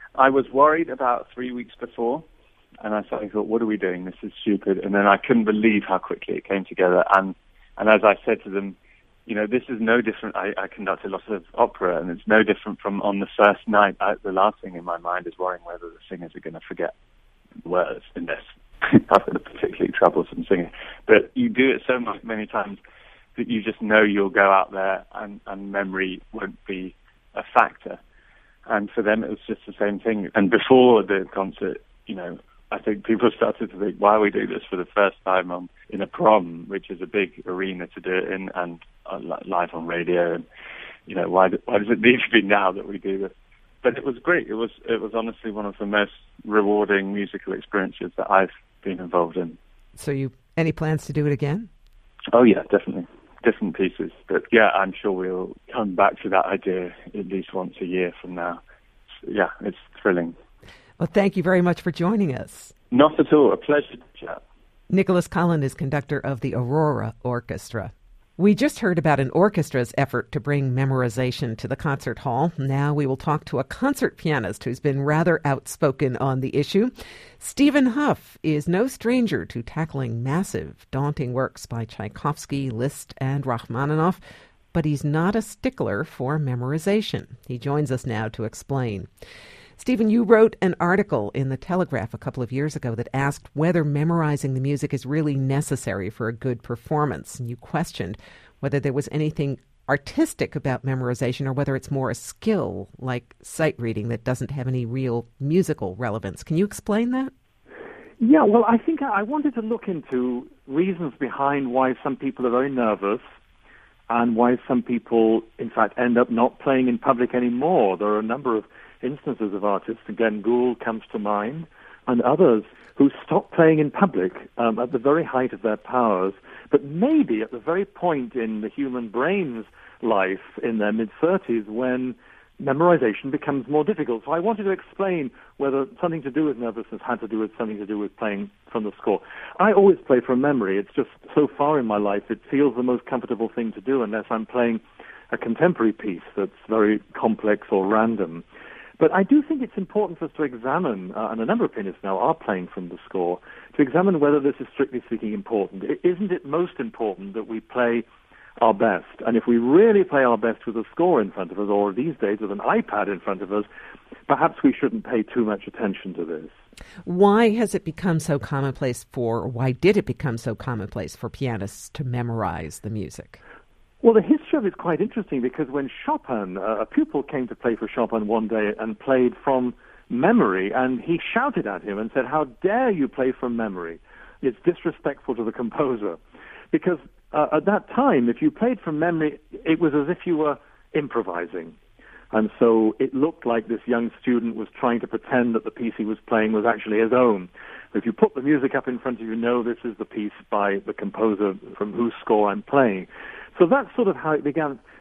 I was worried about three weeks before and I suddenly thought, what are we doing? This is stupid. And then I couldn't believe how quickly it came together. And and as I said to them, you know, this is no different. I, I a lot of opera, and it's no different from on the first night. I, the last thing in my mind is worrying whether the singers are going to forget words in this. I've been a particularly troublesome singer, but you do it so much, many times that you just know you'll go out there and, and memory won't be a factor. And for them, it was just the same thing. And before the concert, you know, I think people started to think, why are we doing this for the first time on in a prom, which is a big arena to do it in, and uh, live on radio, and you know, why do, why does it need to be now that we do this? But it was great. It was it was honestly one of the most rewarding musical experiences that I've been involved in. So, you any plans to do it again? Oh yeah, definitely different pieces. But yeah, I'm sure we'll come back to that idea at least once a year from now. Yeah, it's thrilling. Well, thank you very much for joining us. Not at all. A pleasure to chat. Nicholas Collon is conductor of the Aurora Orchestra. We just heard about an orchestra's effort to bring memorization to the concert hall. Now we will talk to a concert pianist who's been rather outspoken on the issue. Stephen Hough is no stranger to tackling massive, daunting works by Tchaikovsky, Liszt, and Rachmaninoff, but he's not a stickler for memorization. He joins us now to explain. Stephen, you wrote an article in the Telegraph a couple of years ago that asked whether memorizing the music is really necessary for a good performance. And you questioned whether there was anything artistic about memorization or whether it's more a skill like sight reading that doesn't have any real musical relevance. Can you explain that? Yeah, well, I think I wanted to look into reasons behind why some people are very nervous and why some people, in fact, end up not playing in public anymore. There are a number of instances of artists, Glenn Gould comes to mind, and others who stopped playing in public um, at the very height of their powers, but maybe at the very point in the human brain's life in their mid 30s when memorization becomes more difficult. So I wanted to explain whether something to do with nervousness had to do with something to do with playing from the score. I always play from memory. It's just so far in my life it feels the most comfortable thing to do unless I'm playing a contemporary piece that's very complex or random. But I do think it's important for us to examine, uh, and a number of pianists now are playing from the score, to examine whether this is strictly speaking important. Isn't it most important that we play our best? And if we really play our best with a score in front of us, or these days with an iPad in front of us, perhaps we shouldn't pay too much attention to this. Why has it become so commonplace for, or why did it become so commonplace for pianists to memorize the music? Well, the history of it is quite interesting because when Chopin, uh, a pupil came to play for Chopin one day and played from memory, and he shouted at him and said, How dare you play from memory? It's disrespectful to the composer. Because uh, at that time, if you played from memory, it was as if you were improvising. And so it looked like this young student was trying to pretend that the piece he was playing was actually his own. If you put the music up in front of you, know this is the piece by the composer from whose score I'm playing. So that's sort of how it began,